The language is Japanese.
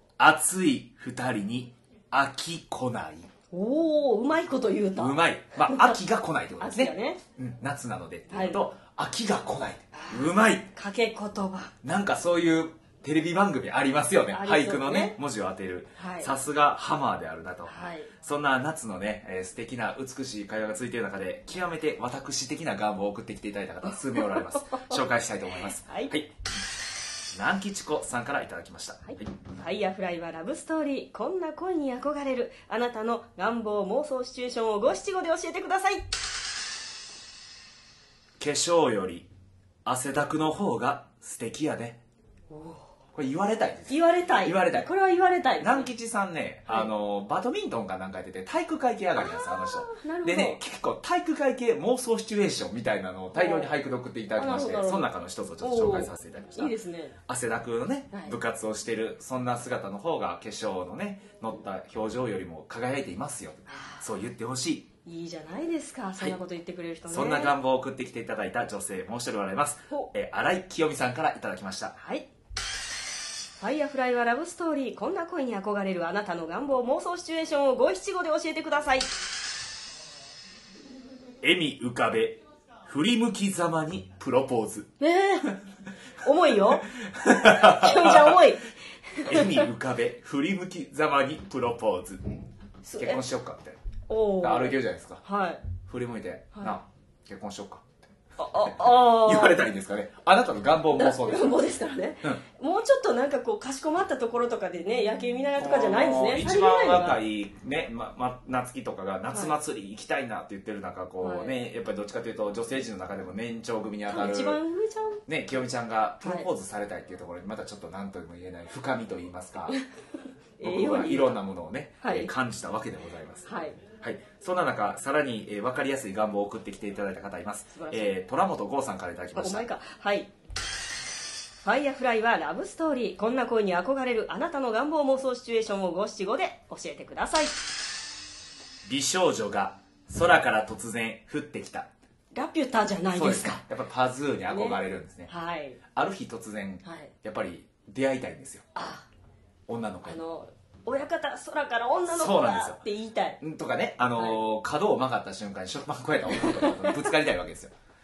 熱い二人に飽きこないおお、うまいこと言ううた。まい、まあ、秋が来ないってことです 秋ねだね。うん、夏なのでっていうのと、秋が来ないうまい掛け言葉。なんかそういうテレビ番組ありますよねありそうね俳句のね文字を当てるはいさすがハマーであるなと、はいそんな夏のね、えー素敵な美しい会話がついている中で極めて私的な願望を送ってきていただいた方数名おられます 紹介したいと思いますはい南吉子さんからいただきました、はい。ファイヤーフライはラブストーリー。こんな恋に憧れるあなたの願望妄想シチュエーションを五七五で教えてください。化粧より汗だくの方が素敵やねこれ言われたいです言われたい。言われたいこれは言われたい。南吉さんね、はいあのバドミントンかなんかやってて体育会系上がりなんですあの人なるほどでね結構体育会系妄想シチュエーションみたいなのを大量に俳句で送っていただきましあなてるほどその中の一つをちょっと紹介させていただきましたいいですね。汗だくのねはい部活をしてるそんな姿の方が化粧のね乗った表情よりも輝いていますよそう言ってほしいいいじゃないですかそんなこと言ってくれる人ね、そんな願望を送ってきていただいた女性もう一人おられますほ、えー、新井清美さんからいただきましたはい。ファイヤーフライはラブストーリー、こんな恋に憧れるあなたの願望、妄想シチュエーションを五七五で教えてください。笑み浮かべ振り向きざまにプロポーズええ重いよ。ひよみちゃん重い。笑み浮かべ振り向きざまにプロポーズす結婚しよっかみたいおお。な歩いはてい。るじゃないですかあ、振り向いて、はいなあ結婚しよっかってあ、ああ。言われたらいいんですかねあなたの願望妄想です願望ですからね、もうちょっとなんかこうかしこまったところとかでね野球 見ながらとかじゃないんですね一番若いい、ねまま、夏希とかが夏祭り行きたいなって言ってる中こう、ねやっぱりどっちかというと女性陣の中でも年長組に当たる一番上ちゃんね、清美ちゃんがプロポーズされたいっていうところにまたちょっと何とも言えない深みと言いますか ええ僕ようにはいろんなものをね、はいえー感じたわけでございますはい、はい、そんな中さらに、えー、分かりやすい願望を送ってきていただいた方います素晴らしいえー、虎本剛さんからいただきまおした前かはいファイヤーフライはラブストーリーこんな恋に憧れるあなたの願望妄想シチュエーションを五七五で教えてください美少女が空から突然降ってきたラピュタじゃないそうでですすかねやっぱパズーに憧れるんですねはいある日突然、はいやっぱり出会いたいんですよあ女の子あにの親方空から女の子そうなんですだよって言いたいうんとかね、あのー角を曲がった瞬間に 食パン越えた女の子とぶつかりたいわけですよ